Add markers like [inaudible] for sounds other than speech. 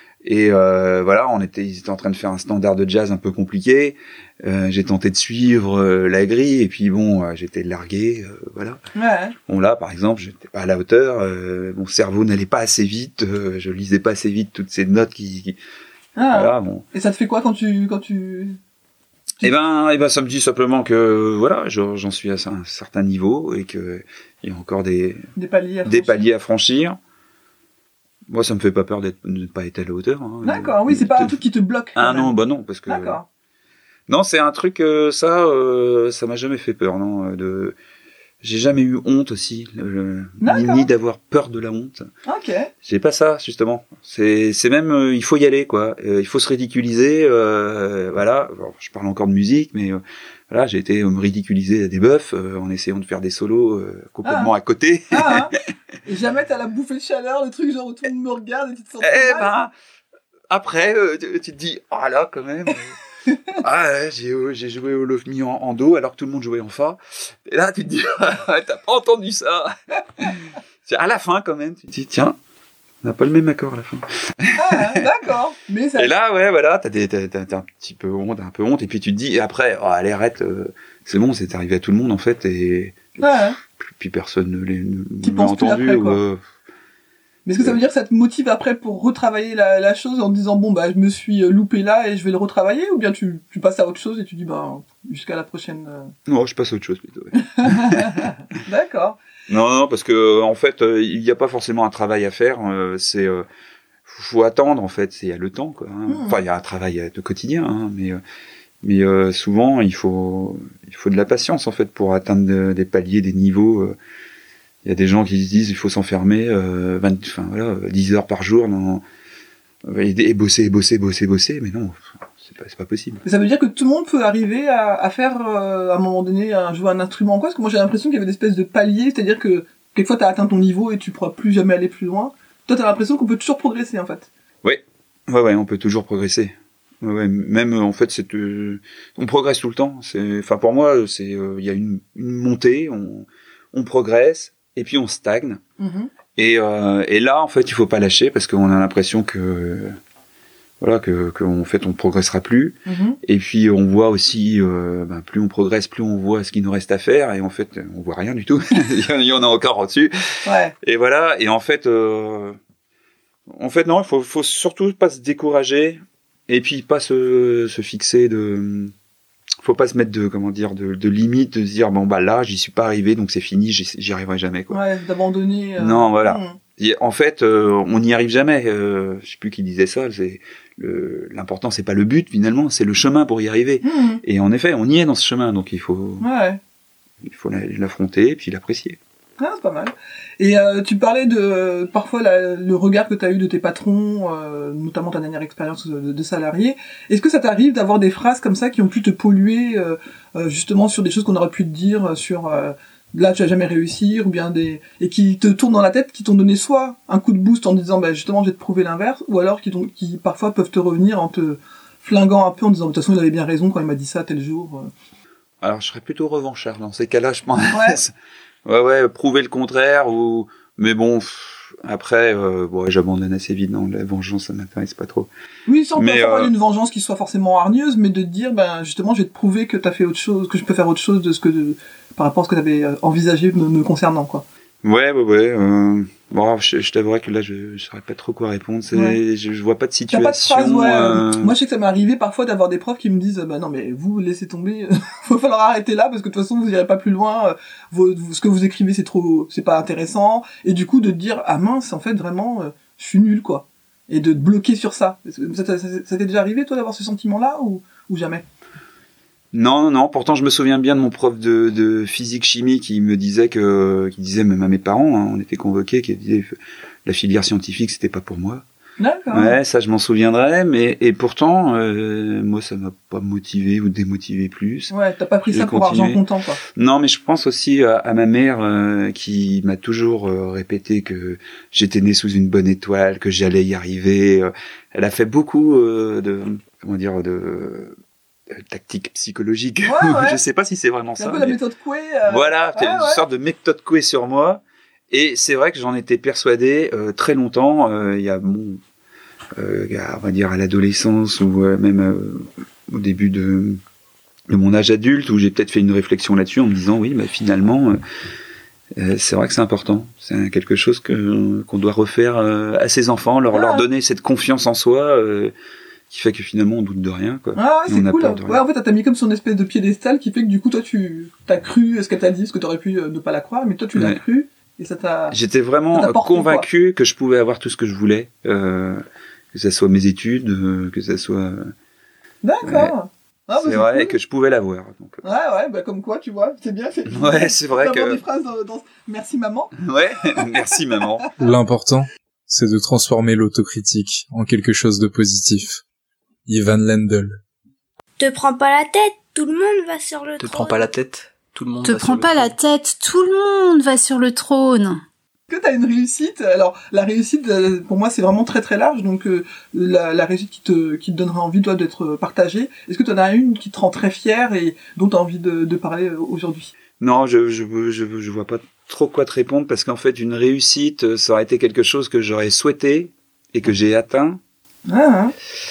et euh, voilà, on était, ils étaient en train de faire un standard de jazz un peu compliqué. Euh, j'ai tenté de suivre euh, la grille et puis bon, euh, j'étais largué, euh, voilà. ouais, hein. Bon là, par exemple, j'étais pas à la hauteur, euh, mon cerveau n'allait pas assez vite, euh, je lisais pas assez vite toutes ces notes qui, qui- Ah. voilà, bon. Et ça te fait quoi quand tu quand tu Eh ben, eh ben, ça me dit simplement que voilà, je- j'en suis à un certain niveau et que il y a encore des des paliers à des franchir paliers à franchir. Moi, ça me fait pas peur d'être- de ne pas être à la hauteur. hein. D'accord, oui, c'est pas un truc qui te bloque. quand Ah même. non, bah non, parce que D'accord. non, c'est un truc euh, ça, euh, ça m'a jamais fait peur, non. euh, De, j'ai jamais eu honte aussi, le- le- ni, D'accord. ni d'avoir peur de la honte. Ok. J'ai pas ça justement. C'est, c'est même, euh, il faut y aller quoi. Euh, il faut se ridiculiser, euh, voilà. Bon, je parle encore de musique, mais euh, voilà, j'ai été euh, me ridiculiser à des bœufs euh, en essayant de faire des solos euh, complètement à côté. Ah, [laughs] hein. Et jamais t'as la bouffée de chaleur, le truc genre où tout le monde me regarde et tu te sens. Eh mal. ben, après, euh, tu tu te dis, ah là, quand même. [laughs] euh, ah ouais, j'ai euh, j'ai joué au Lofni en, en do alors que tout le monde jouait en fa. Et là, tu te dis, [laughs] Ah, t'as pas entendu ça. [laughs] C'est à la fin, quand même, tu te dis, tiens, on n'a pas le même accord à la fin. Ah, hein, d'accord. Mais ça. Et là, ouais, voilà, t'as des- t'as- t'as- t'as un petit peu honte, un peu honte, et puis tu te dis, et après, oh, allez, arrête, euh, c'est bon, c'est arrivé à tout le monde, en fait, et Ouais, hein. puis- puis personne ne l'est- ne- T'y ne l'a penses plus entendu. après, quoi. ou, euh, Mais est-ce que ça veut dire que ça te motive après pour retravailler la, la chose en te disant bon bah je me suis euh, loupé là et je vais le retravailler ou bien tu, tu passes à autre chose et tu dis bah jusqu'à la prochaine. euh. Non, je passe à autre chose, plutôt. ouais. D'accord. Non, non, parce que euh, en fait, euh, il n'y a pas forcément un travail à faire. euh, c'est euh, faut attendre en fait. C'est il y a le temps quoi. hein. Mhm. Enfin, il y a un travail euh, de quotidien, hein, mais euh, mais euh, souvent il faut il faut de la patience en fait pour atteindre de- des paliers, des niveaux. euh. Il y a des gens qui se disent il faut s'enfermer, euh, 20 enfin voilà, euh, 10 heures par jour dans et, et bosser, bosser, bosser, bosser. Mais non, c'est pas c'est pas possible. Mais ça veut dire que tout le monde peut arriver à, à faire euh, à un moment donné un, jouer un instrument quoi parce que moi j'ai l'impression qu'il y avait des espèces de paliers c'est-à-dire que quelquefois t'as atteint ton niveau et tu pourras plus jamais aller plus loin. Toi t'as l'impression qu'on peut toujours progresser en fait. Ouais, ouais, on peut toujours progresser. Ouais, ouais, même euh, en fait, c'est euh, on progresse tout le temps. C'est, enfin pour moi, c'est euh, il y a une, une montée, on, on progresse et puis on stagne. Mhm. Et, euh, et là, en fait, il faut pas lâcher parce qu'on a l'impression que voilà que qu'on fait on progressera plus Mhm. et puis on voit aussi euh, ben, plus on progresse plus on voit ce qu'il nous reste à faire et en fait on voit rien du tout [laughs] il y en a encore au dessus Ouais. et voilà et en fait euh, en fait non il faut faut surtout pas se décourager et puis pas se se fixer de faut pas se mettre de comment dire de, de limites de se dire bon bah là j'y suis pas arrivé donc c'est fini j'y j'y arriverai jamais quoi Ouais, d'abandonner. euh, non voilà hmm. et en fait, euh, on n'y arrive jamais. Euh, je sais plus qui disait ça. C'est le- l'important, c'est pas le but finalement, c'est le chemin pour y arriver. Hmm. Et en effet, on y est dans ce chemin, donc il faut, Ouais. il faut la- l'affronter et puis l'apprécier. Ah, c'est pas mal. Et euh, tu parlais de euh, parfois la- le regard que tu as eu de tes patrons, euh, notamment ta dernière expérience de, de salarié. Est-ce que ça t'arrive d'avoir des phrases comme ça qui ont pu te polluer euh, euh, justement sur des choses qu'on aurait pu te dire euh, sur euh, là tu vas jamais réussir ou bien des et qui te tournent dans la tête, qui t'ont donné soit un coup de boost en disant bah justement je vais te prouver l'inverse, ou alors qui, t'ont- qui parfois peuvent te revenir en te flinguant un peu en disant de toute façon il avait bien raison quand il m'a dit ça tel jour. euh. Alors, je serais plutôt revanchard dans ces cas-là, je pense. Ouais. [laughs] ouais, ouais, prouver le contraire ou. Mais bon, pff, après, euh, bon, ouais, j'abandonne assez vite. Non, la vengeance, ça m'intéresse pas trop. Oui, sans Mais, pas euh, une vengeance qui soit forcément hargneuse, mais de te dire, ben, justement, je vais te prouver que t'as fait autre chose, que je peux faire autre chose de ce que, de- par rapport à ce que t'avais euh, envisagé me, me concernant, quoi. Ouais, ouais, ouais. euh, Bon, je, je t'avouerai que là, je, je saurais pas trop quoi répondre. c'est- Ouais. Je, je vois pas de T'as situation. pas de phrase, ouais. euh, euh, Moi, je sais que ça m'est arrivé parfois d'avoir des profs qui me disent, bah non, mais vous, laissez tomber, [laughs] faut falloir arrêter là, parce que de toute façon, vous irez pas plus loin, euh, vos- vous- ce que vous écrivez, c'est trop, c'est pas intéressant, et du coup, de te dire, ah mince, en fait, vraiment, euh, je suis nul, quoi. Et de te bloquer sur ça. Ça, t'a- ça- ça t'est déjà arrivé, toi, d'avoir ce sentiment-là, ou, ou jamais? Non, non, non. Pourtant, je me souviens bien de mon prof de, de physique chimie qui me disait que, qui disait même à mes parents, hein, on était convoqués, qui disait la filière scientifique, c'était pas pour moi. D'accord. Ouais, ça, je m'en souviendrai. Mais et pourtant, euh, moi, ça m'a pas motivé ou démotivé plus. Ouais, t'as pas pris J'ai ça pour continué. argent comptant, quoi. Non, mais je pense aussi à, à ma mère euh, qui m'a toujours euh, répété que j'étais né sous une bonne étoile, que j'allais y arriver. euh. elle a fait beaucoup euh, de comment dire de, de tactiques psychologiques. Ouais, ouais. [laughs] je sais pas si c'est vraiment C'est un ça. peu la mais- méthode Coué. euh, Voilà, t'as ouais, une ouais. sorte de méthode couée sur moi. Et c'est vrai que j'en étais persuadé euh, très longtemps. euh, Il y a, bon, euh, à- on va dire à l'adolescence ou euh, même euh, au début de, de mon âge adulte, où j'ai peut-être fait une réflexion là-dessus en me disant oui, bah, finalement, euh, euh, c'est vrai que c'est important. C'est quelque chose que qu'on doit refaire euh, à ses enfants, leur, Ouais. leur donner cette confiance en soi euh, qui fait que finalement on doute de rien. Quoi. Ah, Et ouais, c'est on a cool. peur de rien. Ouais, en fait, t'as mis comme son espèce de piédestal qui fait que du coup, toi, tu t'as cru ce qu'elle t'a dit, parce que t'aurais pu euh, ne pas la croire, mais toi, tu l'as Ouais. cru et ça t'a. J'étais vraiment Ça euh, t'a porté, convaincu que je pouvais avoir tout ce que je voulais, euh, que ça soit mes études, euh, que ça soit. D'accord. Ah, bah, c'est vrai cool. que je pouvais l'avoir. donc, Ouais, ouais, bah comme quoi, tu vois, c'est bien. C'est euh, Ouais, c'est vrai d'avoir que. des phrases dans, dans- Merci maman. [laughs] Ouais, merci maman. L'important, c'est de transformer l'autocritique en quelque chose de positif. Ivan Lendl. Te prends pas la tête, tout le monde va sur le Te trône. prends pas la tête, tout le monde Te va sur prends le pas la trône. tête, tout le monde va sur le trône. Que t'as une réussite. Alors, la réussite, euh, pour moi, c'est vraiment très très large. Donc, euh, la, la réussite qui te, qui te donnera envie, toi, d'être euh, partagée. Est-ce que t'en as une qui te rend très fière et dont t'as envie de, de parler euh, aujourd'hui Non, je, je, je, je vois pas trop quoi te répondre parce qu'en fait, une réussite, euh, ça aurait été quelque chose que j'aurais souhaité et que j'ai atteint. ah, hein.